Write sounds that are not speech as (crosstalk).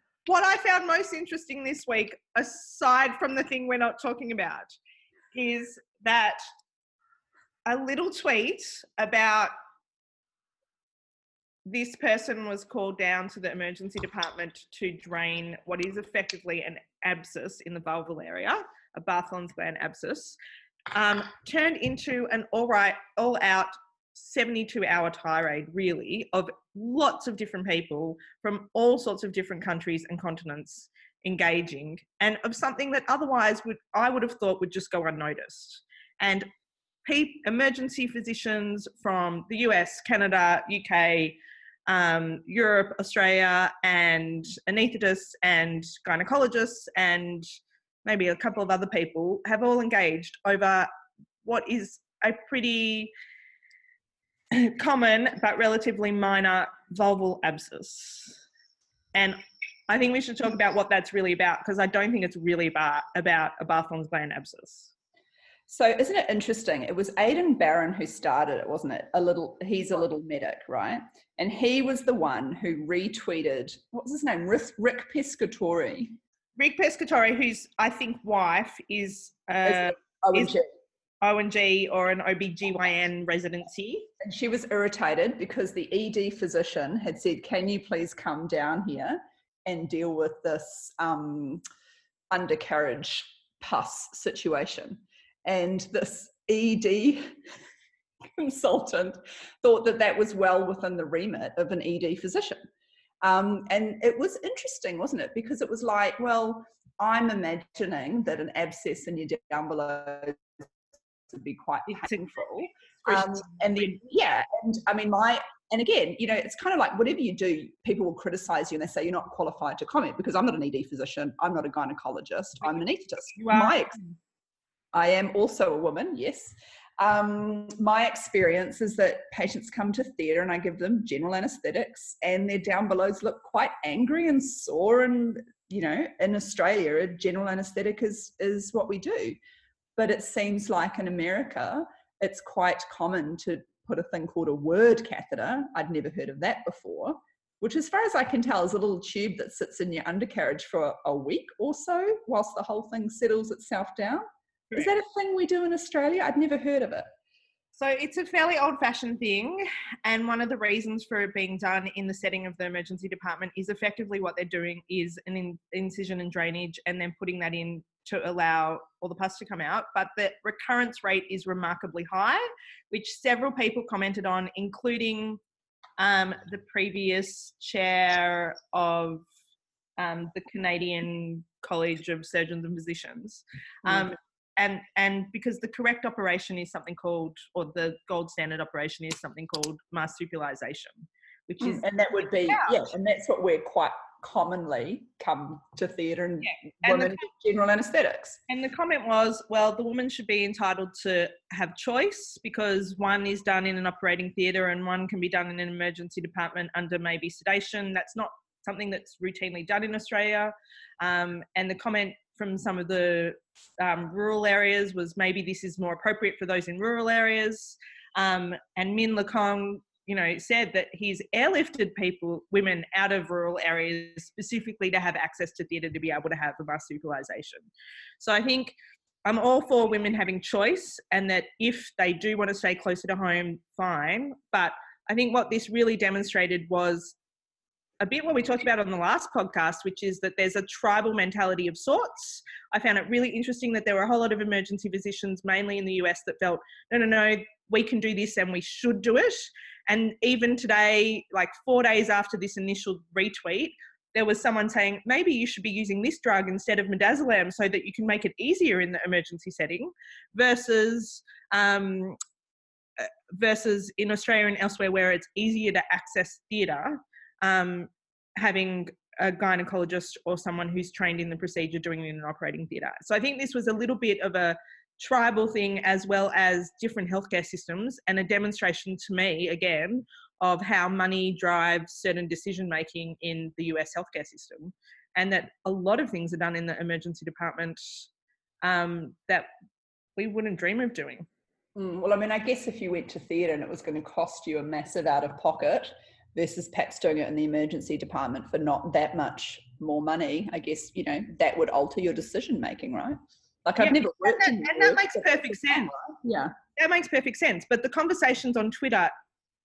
found most interesting this week, aside from the thing we're not talking about, is that a little tweet about this person was called down to the emergency department to drain what is effectively an abscess in the vulval area, a Bartholin's gland abscess, um, turned into an all right, all out 72 hour tirade, really, of lots of different people from all sorts of different countries and continents engaging, and of something that otherwise would I would have thought would just go unnoticed. And emergency physicians from the US, Canada, UK, um, Europe, Australia, and anaesthetists and gynecologists and maybe a couple of other people have all engaged over what is a pretty (clears throat) common but relatively minor vulval abscess. And I think we should talk about what that's really about because I don't think it's really about, about a Bartholin's gland abscess. So isn't it interesting? It was Aidan Barron who started it, wasn't it? A little he's a little medic, right? And he was the one who retweeted what was his name? Rick, Rick Pescatore. Rick Pescatore, whose I think wife is uh, is ONG or an OBGYN residency. And she was irritated because the ED physician had said, Can you please come down here and deal with this um, undercarriage pus situation? and this ED (laughs) consultant thought that that was well within the remit of an ED physician. Um, and it was interesting, wasn't it? Because it was like, well, I'm imagining that an abscess in your down below would be quite painful. Um, and then, yeah, and I mean, my, and again, you know, it's kind of like whatever you do, people will criticize you and they say you're not qualified to comment because I'm not an ED physician, I'm not a gynecologist, I'm an anaesthetist. My I am also a woman, yes. Um, my experience is that patients come to theatre and I give them general anaesthetics, and their down belows look quite angry and sore. And you know, in Australia, a general anaesthetic is is what we do. But it seems like in America, it's quite common to put a thing called a word catheter. I'd never heard of that before. Which, as far as I can tell, is a little tube that sits in your undercarriage for a week or so whilst the whole thing settles itself down. Is that a thing we do in Australia? I'd never heard of it. So it's a fairly old fashioned thing. And one of the reasons for it being done in the setting of the emergency department is effectively what they're doing is an in- incision and drainage and then putting that in to allow all the pus to come out. But the recurrence rate is remarkably high, which several people commented on, including um, the previous chair of um, the Canadian College of Surgeons and Physicians. Um, mm and and because the correct operation is something called or the gold standard operation is something called marsupialization which is mm, and that would be yeah and that's what we're quite commonly come to theatre and, yeah. and women the, general anaesthetics. And the comment was, well, the woman should be entitled to have choice because one is done in an operating theatre and one can be done in an emergency department under maybe sedation. That's not something that's routinely done in Australia. Um, and the comment from some of the um, rural areas was maybe this is more appropriate for those in rural areas. Um, and Minh Le Cong, you know, said that he's airlifted people, women out of rural areas specifically to have access to theatre to be able to have a marsupialization. So I think I'm all for women having choice and that if they do want to stay closer to home, fine. But I think what this really demonstrated was a bit what we talked about on the last podcast, which is that there's a tribal mentality of sorts. I found it really interesting that there were a whole lot of emergency physicians, mainly in the US, that felt, no, no, no, we can do this and we should do it. And even today, like four days after this initial retweet, there was someone saying maybe you should be using this drug instead of midazolam so that you can make it easier in the emergency setting versus um, uh, versus in Australia and elsewhere where it's easier to access theatre um, having a gynecologist or someone who's trained in the procedure doing it in an operating theatre. So I think this was a little bit of a tribal thing as well as different healthcare systems and a demonstration to me again of how money drives certain decision making in the US healthcare system and that a lot of things are done in the emergency department um, that we wouldn't dream of doing. Mm, well, I mean, I guess if you went to theatre and it was going to cost you a massive out of pocket, versus perhaps doing it in the emergency department for not that much more money, I guess, you know, that would alter your decision making, right? Like I've Yeah, never worked and in that, and that makes perfect sense. Yeah. That makes perfect sense. But the conversations on Twitter